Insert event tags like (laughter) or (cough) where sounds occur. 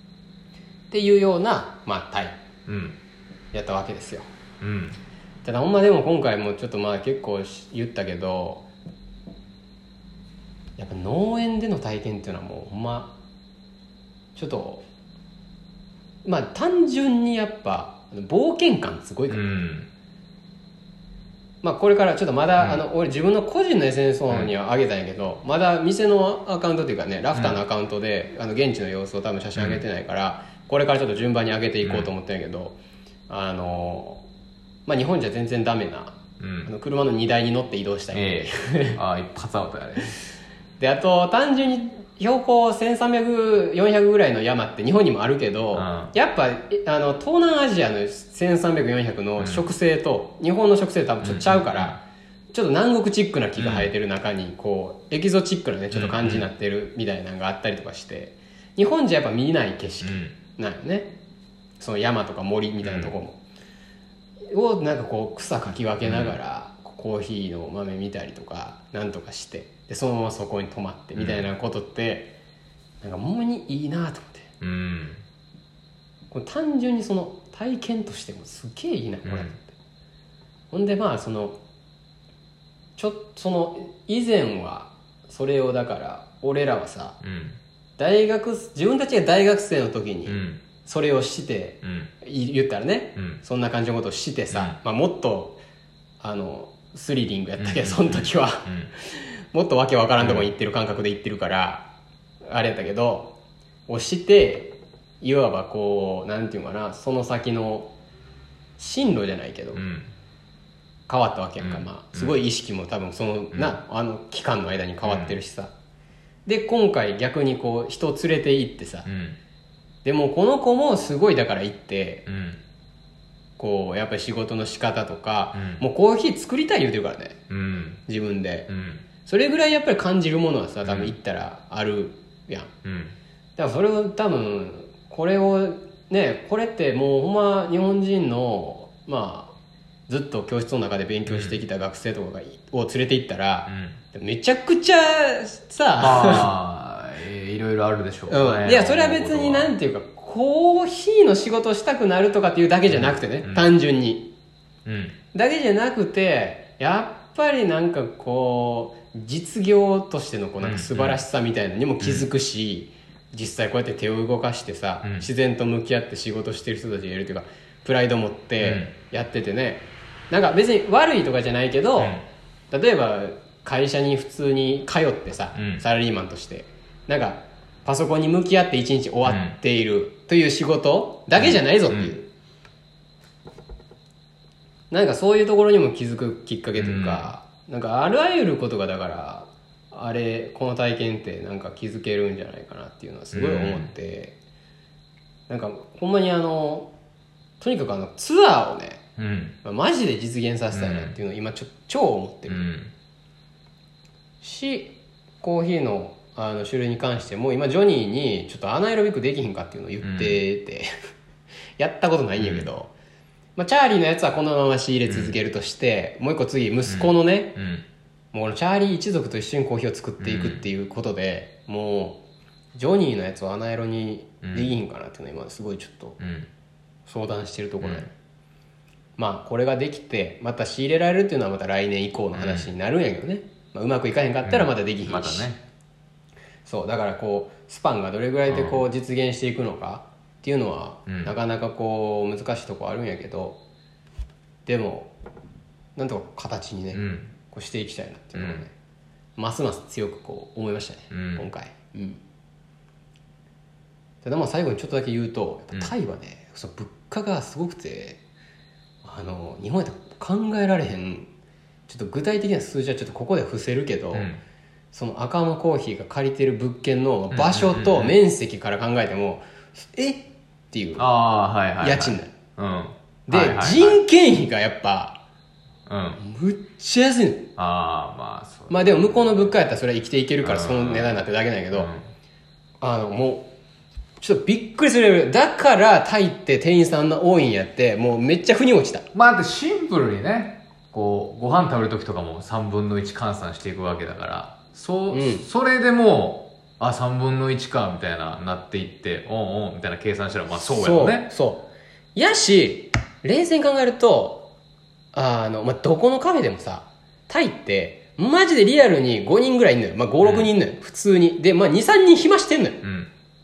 っていうようなまあタイうんやったわけですようんただほんまでも今回もちょっとまあ結構し言ったけどやっぱ農園での体験っていうのはもうほんまちょっとまあ単純にやっぱ冒険感すごいから、うんまあこれからちょっとまだ、うんあの俺自分の個人の SNS の方には上げたんやけど、まだ店のアカウントっていうかねラフターのアカウントで、あの現地の様子を多分写真上げてないから、これからちょっと順番に上げていこうと思ってんやけど、あのまあ日本じゃ全然ダメなうあんの車の荷台に乗って移動したい、ええああ一発アウトやねであと単純に標高1300400ぐらいの山って日本にもあるけど、うんやっぱえあの東南アジアの1300400の植生と、日本の植生と多分ちょっとちゃうから、ちょっと南国チックな木が生えてる中にこうエキゾチックなねちょっと感じになってるみたいなのがあったりとかして日本じゃやっぱ見ない景う色んなんよねその山とか森みたいなとこも、をなんかこう草かき分けながら、コーヒーの豆見たりとかなんとかしてでそのままそこに泊まってみたいなことって、なんかほんまにいいなと思ってうんこれ単純にその体験としてもすっげえいいなこれと思って、ほんでまあそのちょその以前はそれをだから俺らはさうん大学自分たちが大学生の時うにんそれをして、うんい言ったらね、うんそんな感じのことをしてさ、まあ、もっとあのスリリングやったけど、その時はもっとわけわからんとこに行ってる感覚で行ってるから、あれやったけどをしていわばこうなんていうのかなその先の進路じゃないけど、うんうん変わったわけやんか、うんまあ、うんすごい意識も多分その、なあの期間の間に変わってるしさ、で今回逆にこう人を連れて行ってさ、うんでもこの子もすごいだから行ってうんこうやっぱり仕事の仕方とか、うんもうコーヒー作りたい言うてるからねうん自分でうんそれぐらいやっぱり感じるものはさ多う分ん行ったらあるやんだうんからそれを多分これをねこれってもうほんま日本人のまあずっと教室の中で勉強してきた学生とかがいを連れて行ったら、めちゃくちゃさ、ああえーいろいろあるでしょう (laughs) うん、いやそれは別になんていうかコーヒーの仕事をしたくなるとかっていうだけじゃなくてね、うん単純にうんだけじゃなくてやっぱりなんかこう実業としてのこうなんか素晴らしさみたいなのにも気づくし、実際こうやって手を動かしてさ、うん自然と向き合って仕事してる人たちがいるというかプライド持ってやっててね、なんか別に悪いとかじゃないけど、例えば会社に普通に通ってさ、うんサラリーマンとしてなんかパソコンに向き合って一日終わっているという仕事だけじゃないぞっていう、なんかそういうところにも気づくきっかけというか、なんかあらゆることがだからあれこの体験ってなんか気づけるんじゃないかなっていうのはすごい思って、なんかほんまにあのとにかくあのツアーをねうんまあマジで実現させたいなっていうのを今ちょ超思ってうるんしコーヒーのあの種類に関しても今ジョニーにちょっとアナエロビックできひんかっていうのを言ってて、 (laughs) やったことないんやけど、まあ、チャーリーのやつはこのまま仕入れ続けるとして、もう一個次息子のね、うんもうこのチャーリー一族と一緒にコーヒーを作っていくっていうことで、もうジョニーのやつをアナエロにできひんかなっていうのを今すごいちょっとうん相談してるところやね、まあこれができてまた仕入れられるっていうのはまた来年以降の話になるんやけどね、うまあ、うまくいかへんかったらまたできひんし、またねそうだからこうスパンがどれぐらいでこう実現していくのかっていうのは、うんなかなかこう難しいとこあるんやけどでもなんとか形にね、うんこうしていきたいなっていうのをね、ますます強くこう思いましたね、うん今回、うん、ただまあ最後にちょっとだけ言うとやっぱタイはね、その物価がすごくてあの日本やったら考えられへんちょっと具体的な数字はちょっとここで伏せるけど、うんその赤間コーヒーが借りてる物件の場所と面積から考えても、えっていうああーはいはい、はい、家賃だようんで、はいはいはい人件費がやっぱうんあむっちゃ安いのあーまあそうまあでも向こうの物価やったらそれは生きていけるからうんその値段になってるだけなんやけど、うんあのもうちょっとびっくりするレベルだからタイって店員さんあんな多いんやってもうめっちゃ腑に落ちたまあだってシンプルにねこうご飯食べる時とかも3分の1換算していくわけだからそう、うんそれでもうあ3分の1かみたいななっていっておんおんみたいな計算したらまあそうやろねそうそうやし冷静に考えるとあの、まあ、どこのカフェでもさタイってマジでリアルに5人ぐらいいんのよ、まあ、56人いんのよ、普通にで、まあ、23人暇してんのようん